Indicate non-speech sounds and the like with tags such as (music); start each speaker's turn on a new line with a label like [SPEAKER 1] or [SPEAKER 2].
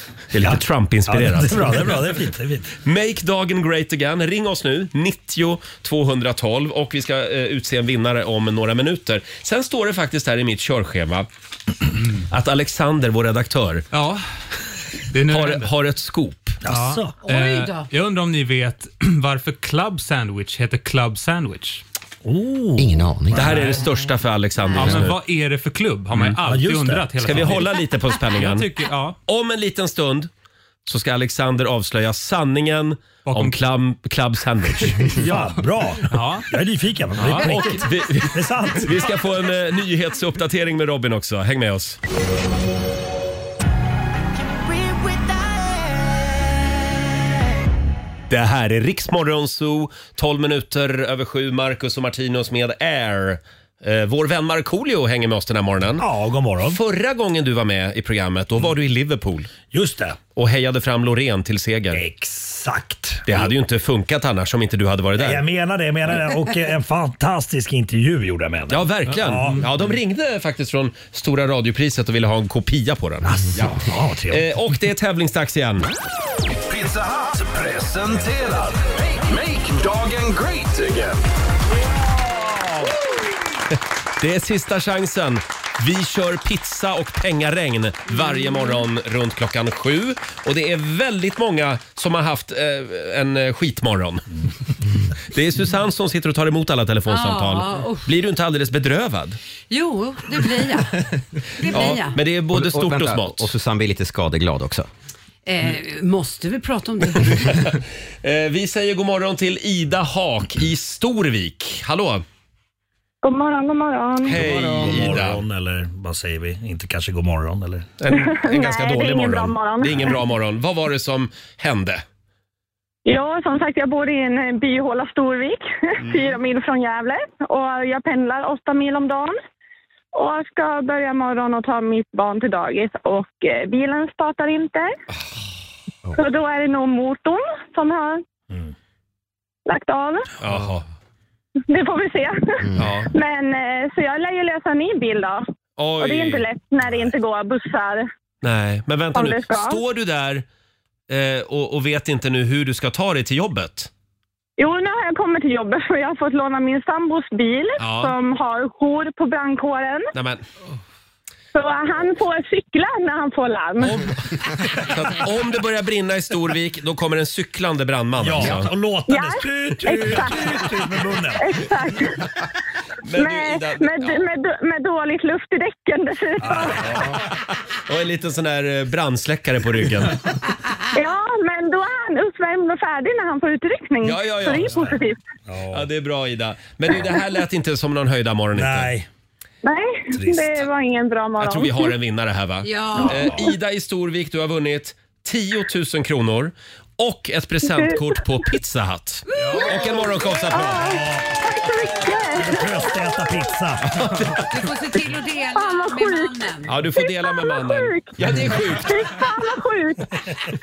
[SPEAKER 1] Det är lite
[SPEAKER 2] Ja, det
[SPEAKER 1] Trump-inspirerat. Mm.
[SPEAKER 2] är bra, det är bra, det är fint. Det är fint.
[SPEAKER 1] Make dagen great again. Ring oss nu, 90 212 och vi ska eh, utse en vinnare om några minuter. Sen står det faktiskt här i mitt körschema (clears throat) att Alexander, vår redaktör,
[SPEAKER 3] Ja, det är nu
[SPEAKER 1] har,
[SPEAKER 3] det händer.
[SPEAKER 1] har ett scoop.
[SPEAKER 2] Jaså?
[SPEAKER 4] Oj
[SPEAKER 3] Eh,
[SPEAKER 4] då.
[SPEAKER 3] Jag undrar om ni vet varför Club Sandwich heter Club Sandwich?
[SPEAKER 1] Oh.
[SPEAKER 5] Oh. Ingen aning.
[SPEAKER 1] Det här är det största för Alexander
[SPEAKER 3] Ja,
[SPEAKER 1] just
[SPEAKER 3] men
[SPEAKER 1] nu. Mm.
[SPEAKER 3] vad är det för klubb? Har man ju alltid
[SPEAKER 2] just det.
[SPEAKER 3] undrat hela
[SPEAKER 1] Ska vi
[SPEAKER 3] tiden.
[SPEAKER 1] hålla
[SPEAKER 3] (laughs)
[SPEAKER 1] lite på
[SPEAKER 3] Jag
[SPEAKER 1] spänningen?
[SPEAKER 3] tycker, ja.
[SPEAKER 1] Om en liten stund så ska Alexander avslöja sanningen
[SPEAKER 3] Bakom-
[SPEAKER 1] om club,
[SPEAKER 3] (laughs)
[SPEAKER 1] club Sandwich.
[SPEAKER 2] Ja, bra.
[SPEAKER 3] Ja.
[SPEAKER 2] Jag är nyfiken. Det är
[SPEAKER 1] Och
[SPEAKER 2] präktigt.
[SPEAKER 1] vi, vi,
[SPEAKER 2] Det är sant.
[SPEAKER 1] vi ska få en eh, nyhetsuppdatering med Robin också. Häng med oss. Det här är Riksmorgon Zoo, 12 minuter över sju. Marcus och Martinus med Air. Eh, Vår vän Markoolio hänger med oss den här morgonen.
[SPEAKER 2] Ja, god morgon.
[SPEAKER 1] Förra gången du var med i programmet, då var du i Liverpool
[SPEAKER 2] Just det.
[SPEAKER 1] och hejade fram Loreen till seger.
[SPEAKER 2] Exakt.
[SPEAKER 1] Det hade ju inte funkat annars om inte du hade varit
[SPEAKER 2] Jag
[SPEAKER 1] där.
[SPEAKER 2] menar det, jag menar det. Och eh, en fantastisk intervju gjorde jag med henne.
[SPEAKER 1] Ja, verkligen.
[SPEAKER 2] Ja.
[SPEAKER 1] Ja, de ringde faktiskt från Stora radiopriset och ville ha en kopia på den.
[SPEAKER 2] Ja, ja trevligt.
[SPEAKER 1] Eh, Och det är tävlingsdags igen.
[SPEAKER 6] Pizza Hut presenterar Make dagen great again.
[SPEAKER 1] Det är sista chansen. Vi kör pizza och pengaregn
[SPEAKER 4] Mm.
[SPEAKER 1] varje morgon runt klockan sju. Och det är väldigt många som har haft eh, en eh, skitmorgon.
[SPEAKER 4] Mm.
[SPEAKER 1] Det är Susanne som sitter och tar emot alla telefonsamtal.
[SPEAKER 4] Ja, usch.
[SPEAKER 1] Blir du inte alldeles bedrövad?
[SPEAKER 4] Jo, det blir jag.
[SPEAKER 1] (laughs)
[SPEAKER 4] Det blir jag.
[SPEAKER 1] men det är både
[SPEAKER 5] och,
[SPEAKER 1] stort och,
[SPEAKER 5] vänta,
[SPEAKER 1] smått.
[SPEAKER 5] Och Susanne blir lite skadeglad också.
[SPEAKER 4] Eh, måste vi prata
[SPEAKER 1] (laughs)
[SPEAKER 4] om det?
[SPEAKER 1] Eh, vi säger god morgon till Ida Haak i Storvik. Hallå!
[SPEAKER 7] God morgon, god morgon.
[SPEAKER 1] Hej
[SPEAKER 2] God
[SPEAKER 1] Ida!
[SPEAKER 2] morgon, eller vad säger vi? Inte kanske god morgon, eller?
[SPEAKER 1] En, en ganska
[SPEAKER 7] Nej, det är
[SPEAKER 1] dålig
[SPEAKER 7] ingen bra
[SPEAKER 1] morgon.
[SPEAKER 7] morgon.
[SPEAKER 1] Det är ingen bra morgon. Vad var det som hände?
[SPEAKER 7] Ja, som sagt, jag bor i en eh, byhåla Storvik, (laughs)
[SPEAKER 1] Mm.
[SPEAKER 7] fyra mil från Gävle. Och jag pendlar åtta mil om dagen. Och jag ska börja morgon och ta mitt barn till dagis och eh, bilen startar inte.
[SPEAKER 1] Ah.
[SPEAKER 7] Så då är det nog motorn som har
[SPEAKER 1] Mm.
[SPEAKER 7] lagt av.
[SPEAKER 1] Jaha.
[SPEAKER 7] Det får vi se.
[SPEAKER 1] Ja.
[SPEAKER 7] (laughs) Men eh, så jag lär ju lösa en ny bil då.
[SPEAKER 1] Oj.
[SPEAKER 7] Och det är inte lätt när det inte går bussar.
[SPEAKER 1] Nej, men vänta
[SPEAKER 7] Om
[SPEAKER 1] nu.
[SPEAKER 7] det ska.
[SPEAKER 1] Står du där eh, och, och vet inte nu hur du ska ta dig till jobbet?
[SPEAKER 7] Jo, nu har jag kommit till jobbet (laughs) för jag har fått låna min sambos bil
[SPEAKER 1] Ja.
[SPEAKER 7] som har jour på brandkåren.
[SPEAKER 1] Nej, men,
[SPEAKER 7] Så han får cykla när han får larm.
[SPEAKER 1] så att om det börjar brinna i Storvik, då kommer en cyklande brandman.
[SPEAKER 2] Ja,
[SPEAKER 1] alltså.
[SPEAKER 2] och låtandes.
[SPEAKER 7] Ja,
[SPEAKER 2] Tut, tut,
[SPEAKER 7] exakt.
[SPEAKER 2] tut, tut med munnen.
[SPEAKER 7] Exakt.
[SPEAKER 1] (laughs) Men du,
[SPEAKER 7] med,
[SPEAKER 1] Ida,
[SPEAKER 7] med,
[SPEAKER 1] ja. Ah.
[SPEAKER 7] med, med dåligt luft i däcken dessutom.
[SPEAKER 1] Och en liten sån där eh, brandsläckare på ryggen.
[SPEAKER 7] Ja, men då är han uppvärmd och färdig när han får utryckning.
[SPEAKER 1] Ja, ja, ja.
[SPEAKER 7] Så det är ju positivt.
[SPEAKER 1] Ja, det är bra Ida. Men du, det här lät inte som någon höjda morgon inte.
[SPEAKER 2] Nej.
[SPEAKER 7] Nej, det var ingen bra morgon.
[SPEAKER 1] Jag tror vi har en vinnare här va?
[SPEAKER 4] Ja.
[SPEAKER 1] Eh, Ida i Storvik, du har vunnit 10 000 kronor. och ett presentkort på Pizza Hut. Och en morgonshowsapplåd.
[SPEAKER 7] Tack så mycket!
[SPEAKER 2] Röstäta pizza.
[SPEAKER 4] Du får se till att dela
[SPEAKER 7] Fan, vad
[SPEAKER 4] med
[SPEAKER 7] sjukt.
[SPEAKER 4] mannen.
[SPEAKER 1] Ja, du får dela med mannen. Ja, det är sjukt.
[SPEAKER 7] Fy fan vad sjukt!